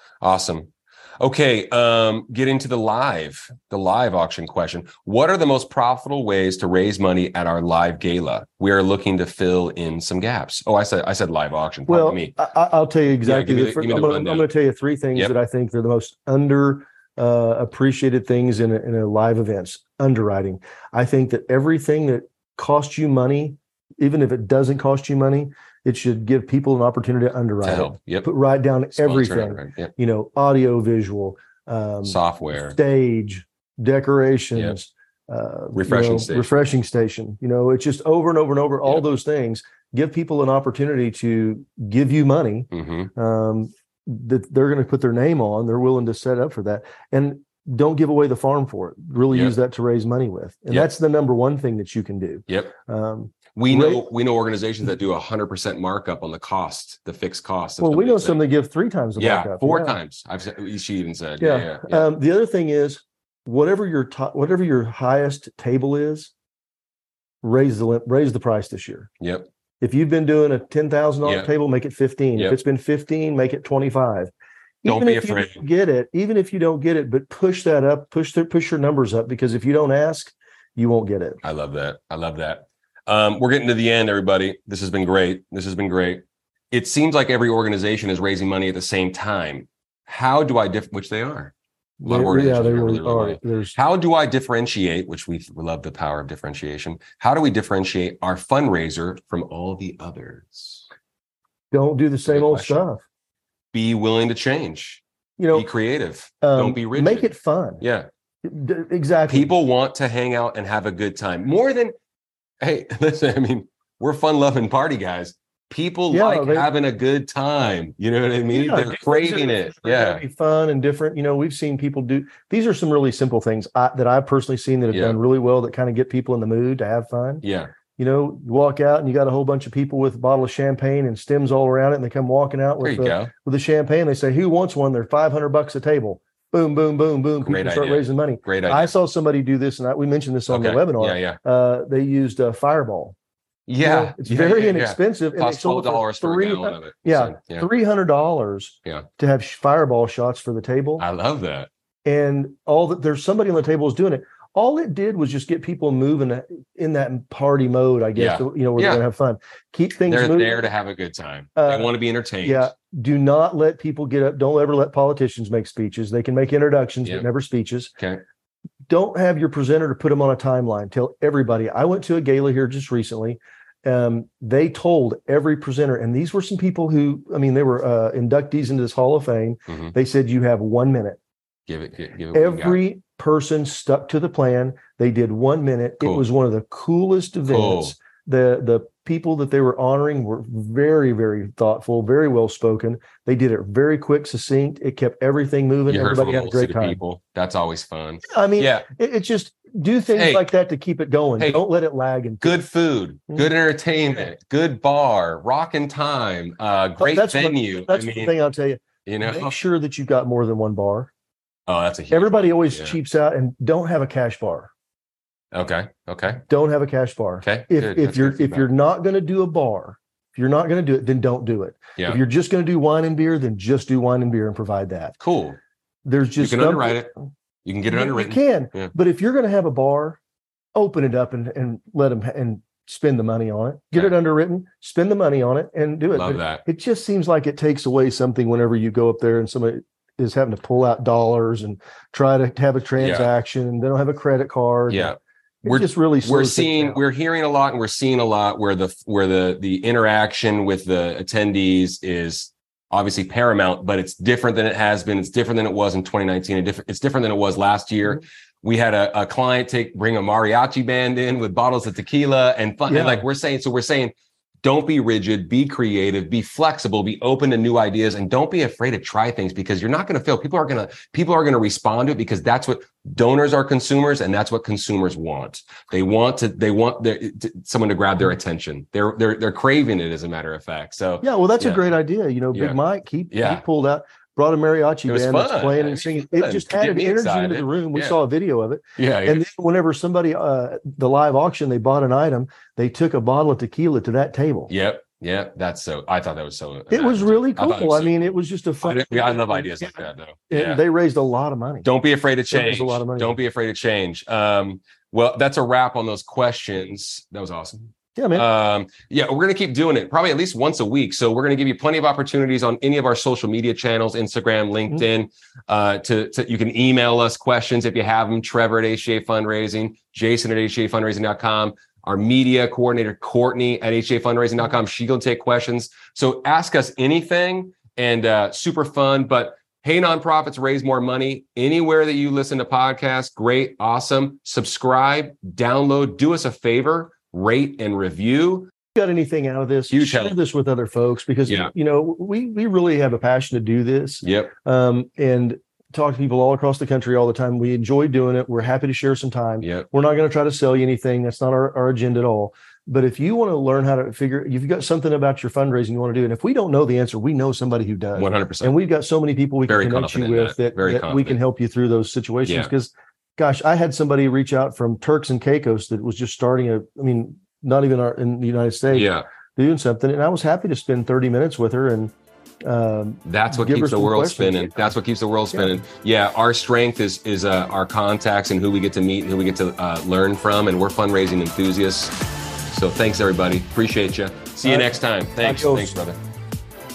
Awesome. Okay. Um, get into the live, the live auction question. What are the most profitable ways to raise money at our live gala? We are looking to fill in some gaps. Oh, I said I said live auction. Pardon Well, me. I, I- I'll tell you exactly. me the the- fir- give me the I'm gonna- I'm rundown. going to tell you three things Yep. that I think they're the most under uh, appreciated things in a, in a live events underwriting. I think that everything that costs you money, even if it doesn't cost you money, it should give people an opportunity to To underwrite. help. it. Yep. Put write down Sponsor, everything. right, Yep. You know, audio, visual, um, Software. stage, decorations. Uh, you Refreshing know, station. refreshing station. You know, it's just over and over and over. All Yep. those things give people an opportunity to give you money hmm um, that they're going to put their name on. They're willing to set up for that, and don't give away the farm for it. Really Yeah. use that to raise money with, and Yeah. that's the number one thing that you can do. Yep. Um, We Ra- know we know organizations that do a hundred percent markup on the cost, the fixed cost. of well, we know somebody's some that give three times thing. the Yeah, markup. four Yeah. times. I've said, she even said, yeah, Yeah. yeah, yeah. Um, the other thing is, whatever your top, whatever your highest table is, raise the lim- raise the price this year. Yep. If you've been doing a ten thousand Yeah. dollar table, make it fifteen. Yeah. If it's been fifteen, make it twenty five. Don't be if you afraid. don't get it, even if you don't get it, but push that up, push the, push your numbers up because if you don't ask, you won't get it. I love that. I love that. Um, we're getting to the end, everybody. This has been great. This has been great. It seems like every organization is raising money at the same time. How do I diff? Which they are. A lot of They- yeah, organizations they are really really low are. money. There's How do I differentiate? Which we love the power of differentiation. How do we differentiate our fundraiser from all the others? don't do the same Good old question. stuff. Be willing to change. You know, be creative. um, don't be rigid. Make it fun. Yeah. D- exactly. people want to hang out and have a good time more than hey listen i mean we're fun loving party guys people Yeah, like they- having a good time you know what i mean Yeah, they're things craving are- it are gonna yeah be fun and different. You know, we've seen people do. These are some really simple things I, that I've personally seen that have Yeah. done really well. That kind of get people in the mood to have fun. yeah You know, you walk out and you got a whole bunch of people with a bottle of champagne and stems all around it, and they come walking out there with you the, go with the champagne. They say, "Who wants one?" They're five hundred bucks a table. Boom, boom, boom, boom. Great people start idea. raising money. great idea I saw somebody do this, and I, we mentioned this on Okay. the webinar. yeah yeah Uh, they used uh, Fireball. You yeah know, it's yeah, very yeah, yeah. inexpensive. and they cost sold twelve it for dollars for a three- gallon of it yeah. So, yeah three hundred dollars Yeah. to have sh- fireball shots for the table, i love that and all that there's somebody on the table is doing it. All it did was just get people moving uh, in that party mode, I guess. You know, where Yeah. they're gonna have fun. Keep things they're moving. there to have a good time Uh, they want to be entertained yeah. Do not let people get up. Don't ever let politicians make speeches. They can make introductions, Yeah. but never speeches. Okay. Don't have your presenter to put them on a timeline. Tell everybody. I went to a gala here just recently. Um, they told every presenter, and these were some people who, I mean, they were uh, inductees into this Hall of Fame. Mhm. They said, You have one minute. give it give, give it what you got. Every person stuck to the plan. They did one minute. It Cool. was one of the coolest events. Cool. The the people that they were honoring were very very thoughtful, very well spoken. They did it very quick, succinct. It kept everything moving. you heard from Everybody a had a whole set great of time. people that's always fun I mean, yeah it, it's just do things Hey. like that to keep it going. Hey. Don't let it lag. And good food, Mm. good entertainment, good bar, rocking time, uh, great that's what- venue. that's I the mean, thing I'll tell you. you know, Make sure that you've got more than one bar. oh, that's a huge Everybody always yeah. cheaps out and don't have a cash bar. Okay, okay, Don't have a cash bar. okay. if good, if that's you're good if you're feedback. not going to do a bar, if you're not going to do it, then don't do it. Yeah. If you're just going to do wine and beer, then just do wine and beer and provide that. cool, There's just you can some- underwrite it. You can get it You- underwritten. You can, Yeah. but if you're going to have a bar, open it up and and let them and spend the money on it. Get Okay. it underwritten, spend the money on it, and do it. Love But that. It just seems like it takes away something whenever you go up there and somebody is having to pull out dollars and try to have a transaction and they don't have a credit card. Yeah. It We're- just really we're slows things seeing down. we're hearing a lot and we're seeing a lot where the where the the interaction with the attendees is obviously paramount but it's different than it has been it's different than it was in 2019 and different it's different than it was last year Mm-hmm. we had a, a client take bring a mariachi band in with bottles of tequila and fun Yeah. and like we're saying so we're saying don't be rigid be creative be flexible be open to new ideas and don't be afraid to try things because you're not going to fail people are going to people are going to respond to it because that's what donors are consumers and that's what consumers want they want to they want their, to, someone to grab their attention they're they're they're craving it as a matter of fact so Yeah, well, that's Yeah. a great idea. You know, Big Yeah. Mike, he, Yeah. he pulled out, brought a mariachi It was band fun. that's playing It and was singing. fun. It just Get added me energy excited. into the room. We Yeah. saw a video of it. yeah, yeah. And then whenever somebody, uh, the live auction, they bought an item, they took a bottle of tequila to that table. yep yep that's so i thought that was so It was really I thought it cool. was I, so mean, cool. it was just a I, fun. didn't- yeah, I love ideas like that though And yeah They raised a lot of money. don't be afraid to It was a change lot of money. don't be afraid to change um well that's a wrap on those questions that was awesome Yeah, man. Um, yeah, we're gonna keep doing it probably at least once a week. So we're gonna give you plenty of opportunities on any of our social media channels, Instagram, Mm-hmm. LinkedIn. Uh, to, to you can email us questions if you have them. Trevor at HCA Fundraising, Jason at HCAFundraising.com. Our media coordinator Courtney at HCAFundraising.com. She gonna take questions. So ask us anything, and uh, super fun. But hey, nonprofits raise more money anywhere that you listen to podcasts. Great, awesome. Subscribe, download, do us a favor rate and review. got anything out of this? Huge share help. this with other folks because Yeah. you know we we really have a passion to do this. Yep. um, and talk to people all across the country all the time. We enjoy doing it. We're happy to share some time. Yep. We're not going to try to sell you anything. That's not our, our agenda at all. But if you want to learn how to figure, you've got something about your fundraising you want to do, and if we don't know the answer, we know somebody who does. 100%. And we've got so many people we Very can connect you confident in with that. that, Very that we can confident. help you through those situations Yeah. because gosh, I had somebody reach out from Turks and Caicos that was just starting a, I mean, not even our, in the United States Yeah, doing something. And I was happy to spend 30 minutes with her. And um, that's what Give her keeps the some world questions. spinning. That's what keeps the world spinning. Yeah, our strength is is uh, our contacts and who we get to meet and who we get to uh, learn from, and we're fundraising enthusiasts. So thanks everybody, appreciate you. See you All right. next time. Thanks, Adios. thanks brother.